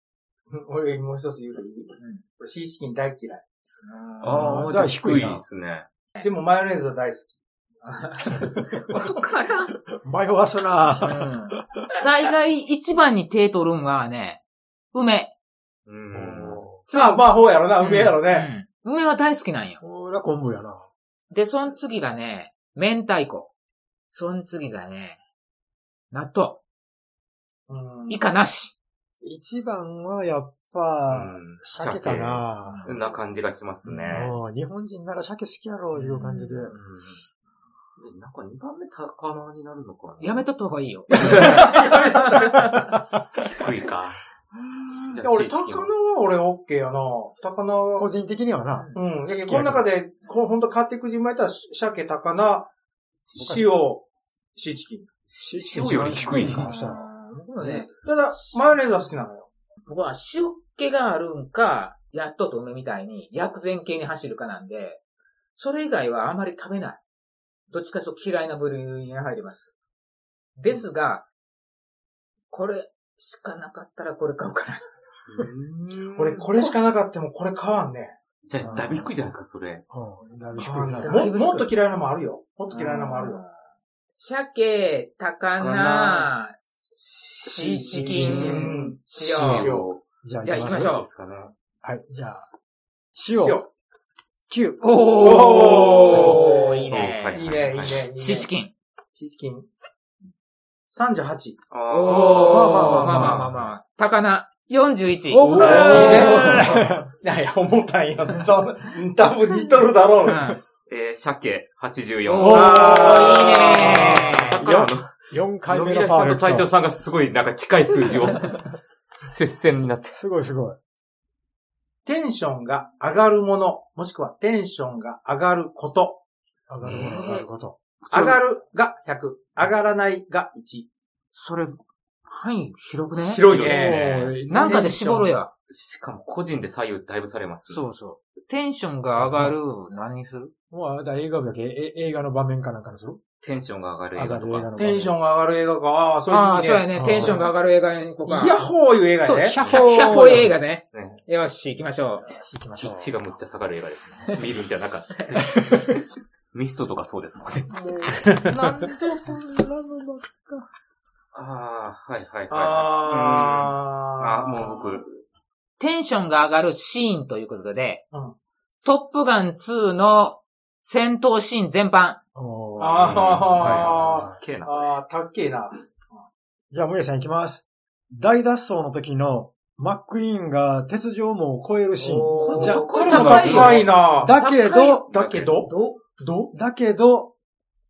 俺、もう一つ言うといい俺、シーチキン大嫌い。ああ、じゃあ低低いいなですね。でも、マヨネーズは大好き。わからん。うん。迷わすな。大概一番に手取るんはね、梅。うーん。さあ、まあ、ほうやろな、梅やろね。うん。梅は大好きなんよ。これは昆布やな。で、その次がね、明太子。その次がね、納豆。うん以下なし。一番はやっぱ、鮭かな。鮭。な感じがしますね。うん日本人なら鮭好きやろう、いう感じで。うんなんか2番目高菜になるのかなやめとった方がいいよ。低いか。じゃいやあ俺、シーチ高キ菜ンはは俺、オッケーやな。高菜個は。人的にはな。うん。だけ好ど、きやけどこの中で、こう、ほんと買っていく順番やったら、鮭、高菜、塩、シーチキン。塩より低いんかそしたら僕ね、ただ、マヨネーズは好きなのよ。僕は塩気があるんか、やっとと梅みたいに薬膳系に走るかなんで、それ以外はあまり食べない。どっちかというと嫌いな部類に入ります。ですが、これしかなかったらこれ買うか な。俺、これしかなかったもこれ買わんね。じゃあ、ダビックじゃないですか、それ。うん、だいぶ低い買わんななるももっと嫌いなのもあるよ。もっと嫌いなのもあるよ。鮭、高菜、シーチキうン、ん塩塩。じゃあじゃあ行きま行きまししょう。ょそうですかね。はい、じゃあ、塩塩、9。おおー、いいはね。いいいね、いいね。シーチン。キン。シーチキン。38。あおーまあまあまあまあまあまあ。高菜、41。おぶねー いやいや、思ったんや。と多分似とるだろう。えー、鮭84。おー、いいねさっきからのー !4 回野目宮のさパんとーフ隊ェ長クト。さんがすごいなんか近い 数字を接戦になって。すごいすごい。テンションが上がるもの、もしくはテンションが上がること。上がること、上がること。上がるが100、上がらないが1。それ、範囲広くね広いえね。えおーなんかで絞ろうや。しかも個人で左右だいぶされます。そうそう。テンションが上がる、何するもう、だ映画だけ、え映画の場面かなんかにするテンションが上がる上映が画る映と画か。の場面。テンションが上がる映画か。ああ、それいいね。ああ、そうやねう。んテンションが上がる映画にここヤッホーいう映画そう、やね。 100歩。100歩映画ね。ね。よし、行きましょう。行きましょう。血がむっちゃ下がる映画です ね。見るんじゃなかった。ミストとかそうですもんね。もうなんでこんなのばっか。ああ、はいはいはい、はい。ああ、もう僕、テンションが上がるシーンということで、うんトップガン2の戦闘シーン全般。おーあーはいけえな。ああ、たっけえな。じゃあ、森谷さん行きます。大脱走の時のマックイーンが鉄条も超えるシーン。おーじゃあこれも高いな。だけど、だけど、どどだけど、